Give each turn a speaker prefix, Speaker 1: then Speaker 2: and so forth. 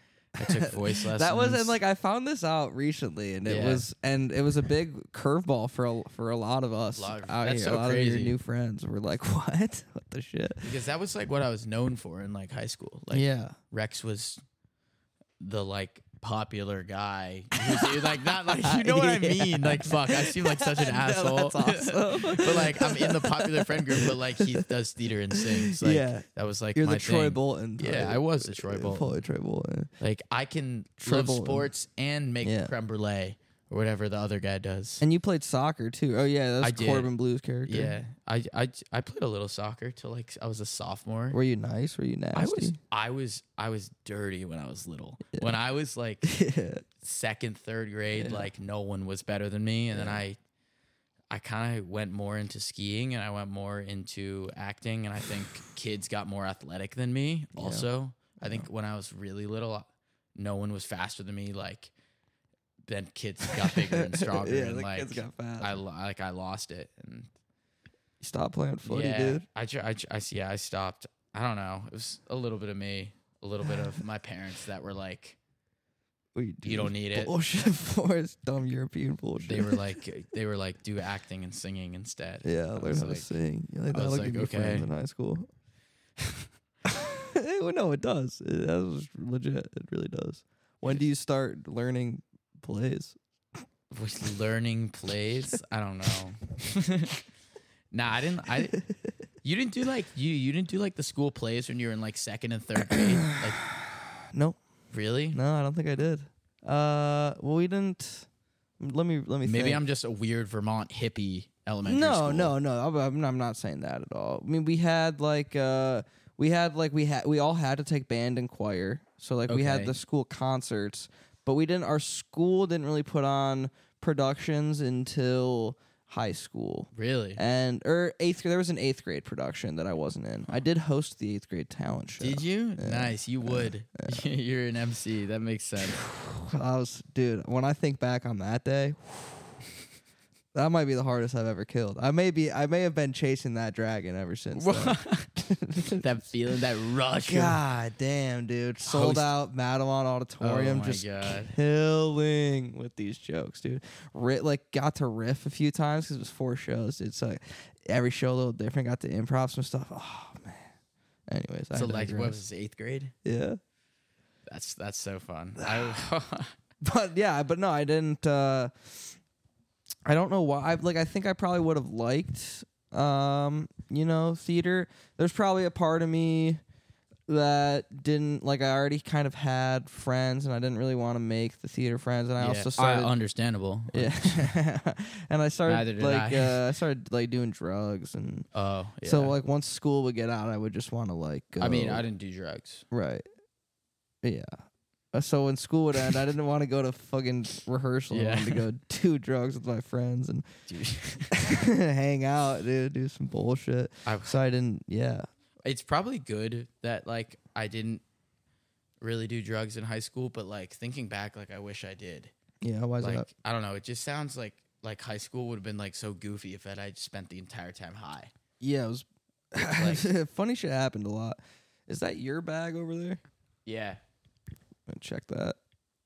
Speaker 1: I took voice lessons.
Speaker 2: That was and like I found this out recently, and it
Speaker 1: Yeah.
Speaker 2: was and it was a big curveball for a, for a lot of us
Speaker 1: Lot of-
Speaker 2: out
Speaker 1: that's
Speaker 2: here.
Speaker 1: so
Speaker 2: a lot of
Speaker 1: crazy.
Speaker 2: your new friends were like, "What? What the shit?"
Speaker 1: because that was like what I was known for in like high school. Like
Speaker 2: yeah,
Speaker 1: Rex was the like popular guy. Who's, like not like you know what I
Speaker 2: Yeah.
Speaker 1: mean. Like fuck, I seem like such an
Speaker 2: No,
Speaker 1: asshole.
Speaker 2: that's awesome.
Speaker 1: but like I'm in the popular friend group, but like he does theater and sings. Like
Speaker 2: Yeah.
Speaker 1: that was like
Speaker 2: you're
Speaker 1: my
Speaker 2: the Troy
Speaker 1: thing.
Speaker 2: Bolton.
Speaker 1: Yeah,
Speaker 2: type.
Speaker 1: I was the Troy
Speaker 2: Yeah,
Speaker 1: Bolton.
Speaker 2: Probably Troy Bolton.
Speaker 1: Like I can
Speaker 2: Troy
Speaker 1: love
Speaker 2: Bolton.
Speaker 1: sports and make
Speaker 2: Yeah.
Speaker 1: creme brulee or whatever the other guy does.
Speaker 2: And you played soccer too. Oh yeah, that was
Speaker 1: I did.
Speaker 2: Corbin Blue's character.
Speaker 1: yeah, I, I I played a little soccer till like I was a sophomore.
Speaker 2: Were you nice? Were you nasty?
Speaker 1: I was I was I was dirty when I was little. When I was like
Speaker 2: Yeah.
Speaker 1: second, third grade, like no one was better than me. And then I I kind of went more into skiing and I went more into acting. And I think kids got more athletic than me also. I think when I was really little, no one was faster than me. Like then kids got bigger and stronger.
Speaker 2: yeah,
Speaker 1: and
Speaker 2: the
Speaker 1: like
Speaker 2: kids got fast.
Speaker 1: I lo- like I lost it. And
Speaker 2: Stop playing footy,
Speaker 1: yeah,
Speaker 2: dude.
Speaker 1: I, tr- I, tr- I see. I stopped. I don't know. It was a little bit of me, a little bit of my parents that were like,
Speaker 2: What you,
Speaker 1: you
Speaker 2: doing?
Speaker 1: don't need it.
Speaker 2: bullshit for us, dumb European bullshit.
Speaker 1: they were like they were like do acting and singing instead.
Speaker 2: Yeah,
Speaker 1: I
Speaker 2: learn
Speaker 1: was
Speaker 2: how
Speaker 1: like-
Speaker 2: to sing. You're like,
Speaker 1: I was
Speaker 2: that'll
Speaker 1: like,
Speaker 2: give you
Speaker 1: okay.
Speaker 2: friends in high school. well, no, it does. It, that was legit. It really does. When do you start learning plays?
Speaker 1: Was learning plays. I don't know. nah, I didn't. I you didn't do like you you didn't do like the school plays when you were in like second and third grade. Like
Speaker 2: Nope.
Speaker 1: Really?
Speaker 2: No, I don't think I did. Uh, well, we didn't. Let me let me.
Speaker 1: Maybe
Speaker 2: think.
Speaker 1: I'm just a weird Vermont hippie elementary
Speaker 2: No,
Speaker 1: school.
Speaker 2: no, no. I'm- I'm, I'm not saying that at all. I mean, we had like uh, we had like we had we all had to take band and choir, so like we had
Speaker 1: Okay.
Speaker 2: the school concerts, but we didn't. Our school didn't really put on productions until high school
Speaker 1: Really?
Speaker 2: and or eighth grade. There was an eighth grade production that I wasn't in. I did host the eighth grade talent show.
Speaker 1: Did you? Nice. You would. You're an MC. That makes sense.
Speaker 2: I was, dude. When I think back on that day, that might be the hardest I've ever killed. I may be, I may have been chasing that dragon ever since. then.
Speaker 1: that feeling, that rush. of-
Speaker 2: God damn, dude! Sold
Speaker 1: Host-
Speaker 2: out Madelon Auditorium,
Speaker 1: Oh my
Speaker 2: just
Speaker 1: God.
Speaker 2: killing with these jokes, dude. Ri- like got to riff a few times because it was four shows, dude. So like, every show a little different. Got to improv some stuff. Oh man. Anyways, I
Speaker 1: So like, what
Speaker 2: digress.
Speaker 1: was this, eighth grade?
Speaker 2: yeah.
Speaker 1: That's that's so fun. I,
Speaker 2: but yeah, but no, I didn't. Uh, I don't know why. I, like, I think I probably would have liked, um, you know, theater. There's probably a part of me that didn't like. I already kind of had friends, and I didn't really want to make the theater friends. And I
Speaker 1: Yeah,
Speaker 2: also
Speaker 1: I-
Speaker 2: started.
Speaker 1: understandable.
Speaker 2: yeah, and I
Speaker 1: Neither
Speaker 2: started
Speaker 1: did
Speaker 2: like
Speaker 1: I.
Speaker 2: uh, I started like doing drugs, and
Speaker 1: Oh, yeah.
Speaker 2: so like once school would get out, I would just want to like. Go
Speaker 1: I mean, I didn't do drugs.
Speaker 2: Right. Yeah. Uh, So when school would end, I didn't want to go to fucking rehearsal. I
Speaker 1: Yeah.
Speaker 2: wanted to go do drugs with my friends and
Speaker 1: Dude.
Speaker 2: hang out, dude, do some bullshit.
Speaker 1: I-
Speaker 2: So I didn't. Yeah.
Speaker 1: it's probably good that like I didn't really do drugs in high school, but like thinking back, like I wish I did.
Speaker 2: Yeah. Why is
Speaker 1: Like
Speaker 2: that?
Speaker 1: I don't know. It just sounds like like high school would have been like so goofy if that I spent the entire time high.
Speaker 2: Yeah. It was.
Speaker 1: It's
Speaker 2: funny shit happened a lot. Is that your bag over there?
Speaker 1: Yeah.
Speaker 2: Let me Check that.